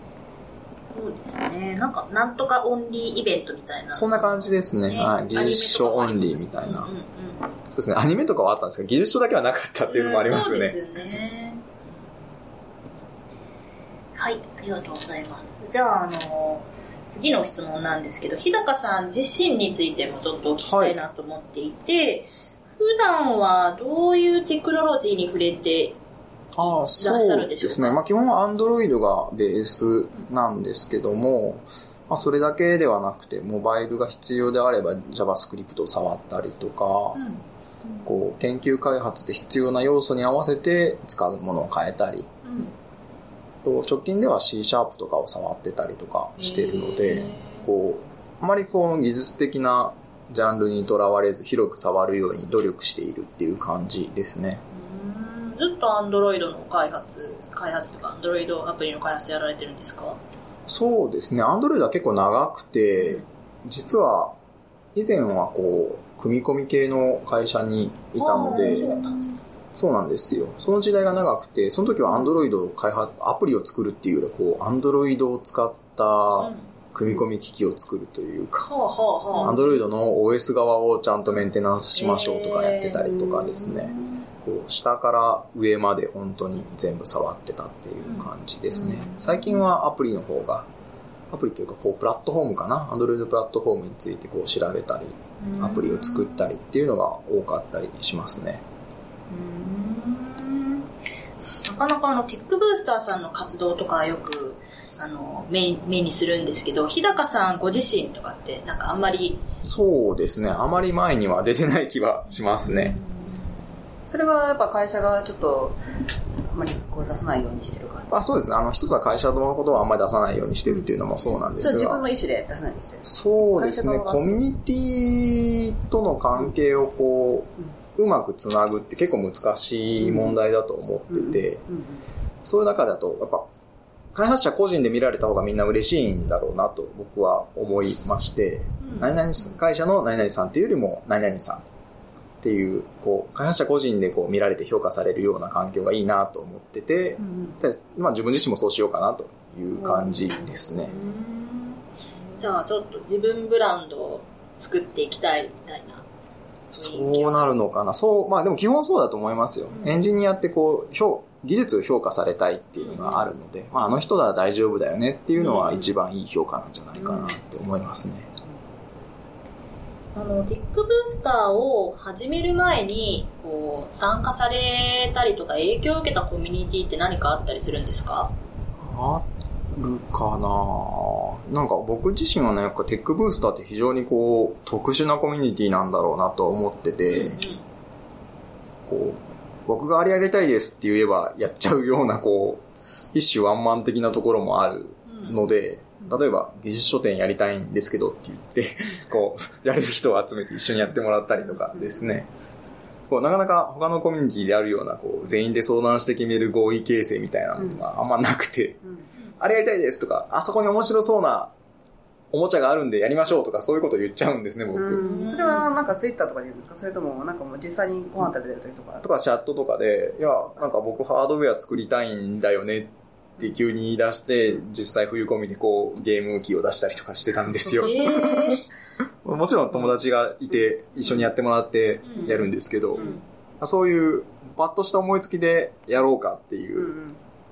そうですね。なんか、なんとかオンリーイベントみたいな。そんな感じですね。ねはい、技術書オンリーみたいな。うんうんうんそうですね。アニメとかはあったんですけど、技術書だけはなかったっていうのもありますよね。そうですよね。はい、ありがとうございます。じゃあ、あの、次の質問なんですけど、日高さん自身についてもちょっとお聞きしたいなと思っていて、普段はどういうテクノロジーに触れて、ああ、らそっしゃうるでしょうか？ですね。まあ基本は Android がベースなんですけども、まあそれだけではなくて、モバイルが必要であれば JavaScript を触ったりとか、うんこう、研究開発で必要な要素に合わせて使うものを変えたり、うんと直近では C シャープとかを触ってたりとかしてるのへでー、こう、あまりこう技術的なジャンルにとらわれず広く触るように努力しているっていう感じですね。うんずっと Android の開発、開発とか Android アプリの開発やられてるんですか？そうですね。アンドロイドは結構長くて、実は以前はこう、組み込み系の会社にいたので。そうなんですよ。その時代が長くて、その時は Android を開発、アプリを作るっていうよりは、こう、Android を使ったうん組み込み機器を作るというか、はあはあはあ。Android の OS 側をちゃんとメンテナンスしましょうとかやってたりとかですね。こう、下から上まで本当に全部触ってたっていう感じですね。最近はアプリの方が、アプリというか、こう、プラットフォームかな ?Android プラットフォームについてこう調べたり、アプリを作ったりっていうのが多かったりしますね。うんなかなかあの、テックブースターさんの活動とかよく、あの、目目にするんですけど、日高さんご自身とかって、なんかあんまり、そうですね。あまり前には出てない気はしますね。それはやっぱ会社がちょっと、あまりこう出さないようにしてる感じ？あそうですね。あの、一つは会社のことをあんまり出さないようにしてるっていうのもそうなんですが自分の。意思で出さないようにしてる。そうですね。コミュニティとの関係をこう、うまくつなぐって結構難しい問題だと思ってて、うんそういう中だと、やっぱ、開発者個人で見られた方がみんな嬉しいんだろうなと僕は思いまして、何々会社の何々さんというよりも何々さんっていう、こう、開発者個人でこう見られて評価されるような環境がいいなと思っててう、んでまあ自分自身もそうしようかなという感じですね。じゃあちょっと自分ブランドを作っていきたいみたいな。そうなるのかな。そう、まあでも基本そうだと思いますよ。エンジニアってこう、評技術を評価されたいっていうのがあるので、まああの人なら大丈夫だよねっていうのは一番いい評価なんじゃないかなって思いますね。あの、テックブースターを始める前に、こう、参加されたりとか影響を受けたコミュニティって何かあったりするんですか？あるかな。なんか僕自身はね、やっぱテックブースターって非常にこう、特殊なコミュニティなんだろうなと思ってて、こう、僕があれやりたいですって言えばやっちゃうような、こう、一種ワンマン的なところもあるので、例えば技術書店やりたいんですけどって言って、こう、やれる人を集めて一緒にやってもらったりとかですね。こう、なかなか他のコミュニティであるような、こう、全員で相談して決める合意形成みたいなのがあんまなくて、うんあれやりたいですとか、あそこに面白そうなおもちゃがあるんでやりましょうとか、そういうこと言っちゃうんですね、僕。うん。それはなんかツイッターとかで言うんですか？それともなんかもう実際にご飯食べてる時とか？とかチャットとかで、いや、なんか僕ハードウェア作りたいんだよねって急に言い出して、実際冬込みでこうゲーム機を出したりとかしてたんですよ。えー。もちろん友達がいて一緒にやってもらってやるんですけど、うん。そういうパッとした思いつきでやろうかっていうう、ん